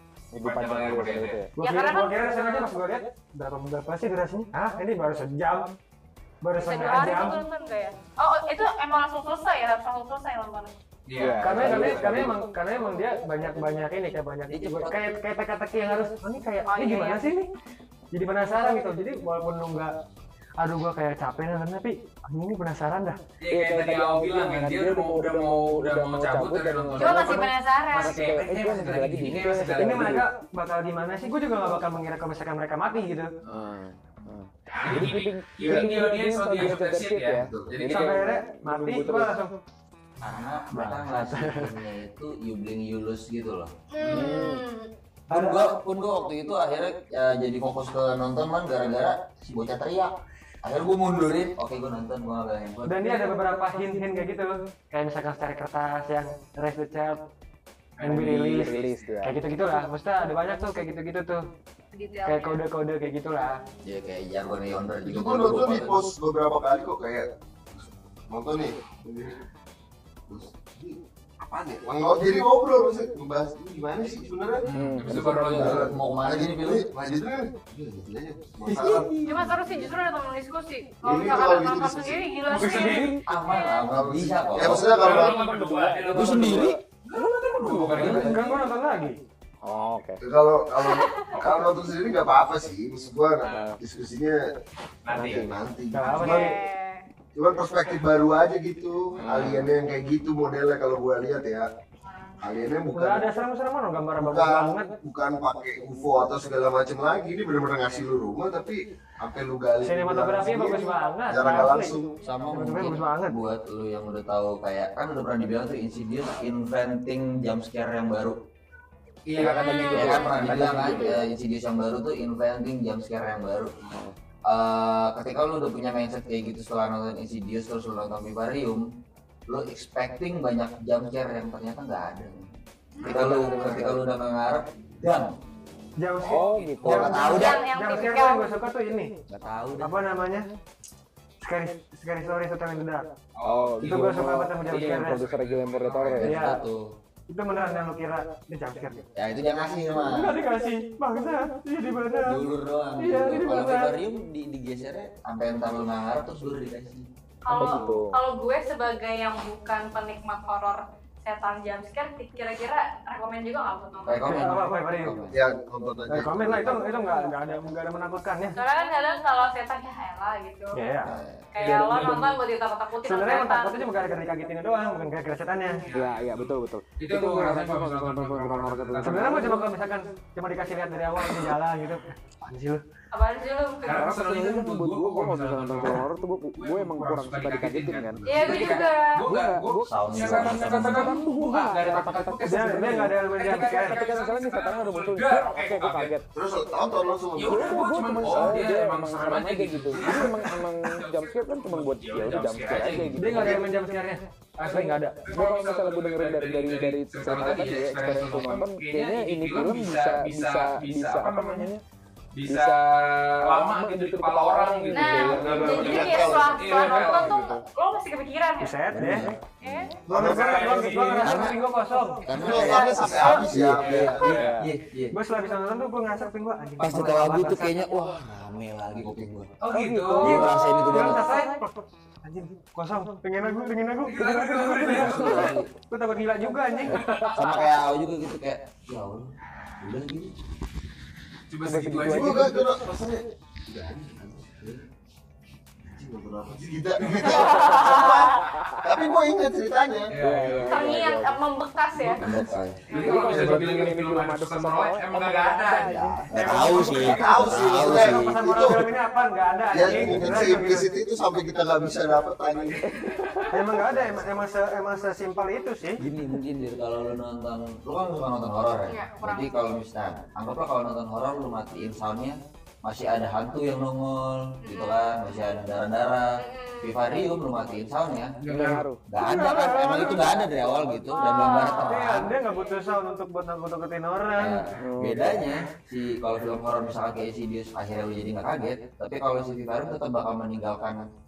Lebih panjang lagi daripada itu ya. gue Ya, kira karena gue kan- kira setengah jam pas gue lihat berapa berapa sih durasinya ah ini baru sejam baru Bisa dua setengah hari jam tuh nonton nggak ya? Oh, oh, itu emang langsung selesai ya? Harus langsung selesai nonton. Iya. karena karena karena emang karena emang dia banyak banyak ini kayak banyak kayak kayak teka-teki yang harus oh, ini kayak Iya, Oh, ini iya, gimana iya. sih ini jadi penasaran gitu jadi walaupun lu nggak aduh gua kayak capek nih nonton, tapi anjing ini penasaran dah Iya kayak tadi awal bilang kan dia udah mau udah mau udah mau cabut dari nonton. Cuma masih penasaran. masih kayak eh, masih ada lagi gini, masih ada ini lagi. mereka bakal gimana sih gue juga gak bakal mengira kalau misalkan mereka mati gitu Jadi giving giving the audience on the edge of their seat ya. Jadi kita sampai akhirnya mati gua langsung karena mereka Nah. ngerasa filmnya itu you blink you lose gitu loh Hmm. pun gua pun gua waktu itu akhirnya eh, jadi fokus ke nonton man gara-gara si bocah teriak akhirnya gua mundurin oke gua nonton gua nggak handphone dan dia ada beberapa hint-hint kayak gitu kayak misalkan secara kertas yang raise the child and be released Rilis ya. kayak gitu gitulah maksudnya ada banyak tuh kayak gitu gitu tuh Detailnya. kayak kode-kode kayak gitulah ya kayak jargon yonder itu pun juga gua nonton lupa di tuh. post beberapa kali kok kayak nonton nih terus ini apaan ya Ngobrol- jadi ngobrol maksud ngebahas ini gimana sih sebenarnya Iya. Hmm. habis itu baru lanjut. Iya, mau kemana lagi sih di ini film film lanjut aja Iya, lanjut aja. Penasaran. Cuma seru sih justru ada teman diskusi. Kalau Ini misalkan kalau ada nonton diskusi. sendiri gila sih. aman lah nggak bisa kok ya maksudnya Baru kalau nonton berdua, dia nonton Lu sendiri? berdua, bukan gitu. kan gua nonton lagi Oh, oke. kalau kalau kalau nonton sendiri nggak apa-apa sih maksud gua diskusinya Nanti. nanti Ah. Nggak apa-apa. Cuman- Oke. cuman perspektif baru aja gitu aliennya yang kayak gitu modelnya kalau gua lihat ya aliennya nggak ada bukan serem-sereman loh gambar bagus bukan banget bukan pakai UFO atau segala macam lagi ini benar-benar ngasih lu rumah tapi sampai lu gali Sinematografinya sendiri, bagus banget, jarang nggak asli. langsung sama Temen-temen mungkin bagus banget. buat lu yang udah tahu kayak kan udah pernah dibilang tuh Insidious inventing jump scare yang baru Iya kata gitu. ya kan pernah dibilang kan iya. ya, Insidious yang baru tuh inventing jump scare yang baru Eh, ketika lu udah punya mindset kayak gitu setelah nonton Insidious terus lu nonton Vivarium lu expecting banyak jump scare yang ternyata nggak ada ketika lu ketika lu udah ngarep dan jauh sih Oh, gitu. Gua nggak tahu dah Yang- yang jauh sih tipikal. yang gue suka tuh ini nggak tahu dah apa namanya scary scary story tentang the dark Oh, itu gue suka banget sama jam Iya, yang scare produser Guillermo del Toro ya. Iya. Itu tuh itu beneran yang lu kira ini jam scare ya itu dia ngasih mah enggak dikasih bangsa iya di mana dulur doang Iya, gitu. ini kalau beneran. vivarium di digesernya sampai entar lu ngarep terus dulur dikasih gitu. kalau kalau gue sebagai yang bukan penikmat horor setan jumpscare kira-kira rekomend juga nggak buat nonton kayak komen Apa, apa, apa, apa? ya nonton aja Eh, komen lah itu itu nggak nggak ada nggak ada menakutkan ya soalnya kan kadang kalau setan ya elah gitu Iya, iya. kayak lo nonton buat ditakut-takutin sebenarnya yang sama setan. takut itu cuma gara-gara dikagetin doang bukan gara-gara setannya Iya, iya, betul, betul. Itu yang gue ngerasain kalau misalnya nonton film horor gitu. sebenarnya gue coba kalau misalkan cuma dikasih lihat dari awal di jalan gitu apaan sih lu apaan sih lu Karena sebenarnya itu Buat gue, buat gue gue kalau misalnya nonton film horor tuh gue, gue emang kurang suka dikagetin kan. iya gue juga Gue nggak, gue Sound setan setan setan tuh gue nggak nggak ada takut-takut. dia dia nggak ada elemen jam Ketika- scare Ketika misalnya nih setannya udah muncul, Udah, oke, oke, gue kaget. terus nonton langsung Ya udah, gue gue cuma cuma oh dia emang serem aja kayak gitu gitu. jadi emang emang jump scare kan cuma buat ya udah jump scare aja gitu dia nggak ada elemen jam scare-nya Asli nggak ada. Gue kalau misalnya gue dengerin dari dari dari cerita tadi ya, cerita yang gue nonton, kayaknya ini film bisa bisa bisa apa namanya? Bisa lama gitu di kepala orang gitu. nah jadi Iya, kayak setelah setelah nonton Oh, tuh lo masih kepikiran ya buset Iya. ya Eh, gue ngerasa gue ngerasa kuping gue kosong karena iya, nontonnya sampai habis ya Iya. iya iya gue setelah bisa nonton tuh gue ngerasa kuping gue anjing pas buka lagu tuh kayaknya wah rame lagi kuping gua Oh gitu. Iya, ngerasain itu Belum banget. selesai. Anjing, kosong. Pengen aku, pengen aku. Pengen aku, pengen aku. Gue takut gila juga anjing. sama kayak aku juga gitu kayak ya Allah udah gitu Coba segitu aja. gue gak kena rasanya udah anjing, anjing, nonton apa sih? Gita, gita. Sumpah. tapi gue inget ceritanya Iya, iya. terngiang eh, membekas ya Jadi kalau bisa dibilang ini film ada pesan moral, emang nggak ada. ya nggak tahu sih Nggak tahu sih, Nggak maksudnya. tahu Pesan sih moral film ini apa? Enggak ada ya anjing. mungkin Beneran si gitu. implisit itu sampai kita nggak bisa dapet anjing Emang enggak ada, emang emang se emang sesimpel itu sih. gini mungkin jadi kalau lu nonton lu kan suka nonton horor Iya, ya kurang. jadi kalau misalnya anggaplah kalau nonton horor lu matiin soundnya masih ada hantu yang nongol gitu kan masih ada darah darah vivarium lu matiin soundnya Ngaruh. nggak Iya. ada kan emang itu nggak ada dari awal gitu dan Ah. gambar Iya, terang dia nggak butuh sound untuk buat buat takutin orang. Iya. Nah, bedanya si kalau film horor misalnya kayak Insidious akhirnya lu jadi nggak kaget tapi kalau si Vivarium tetap bakal meninggalkan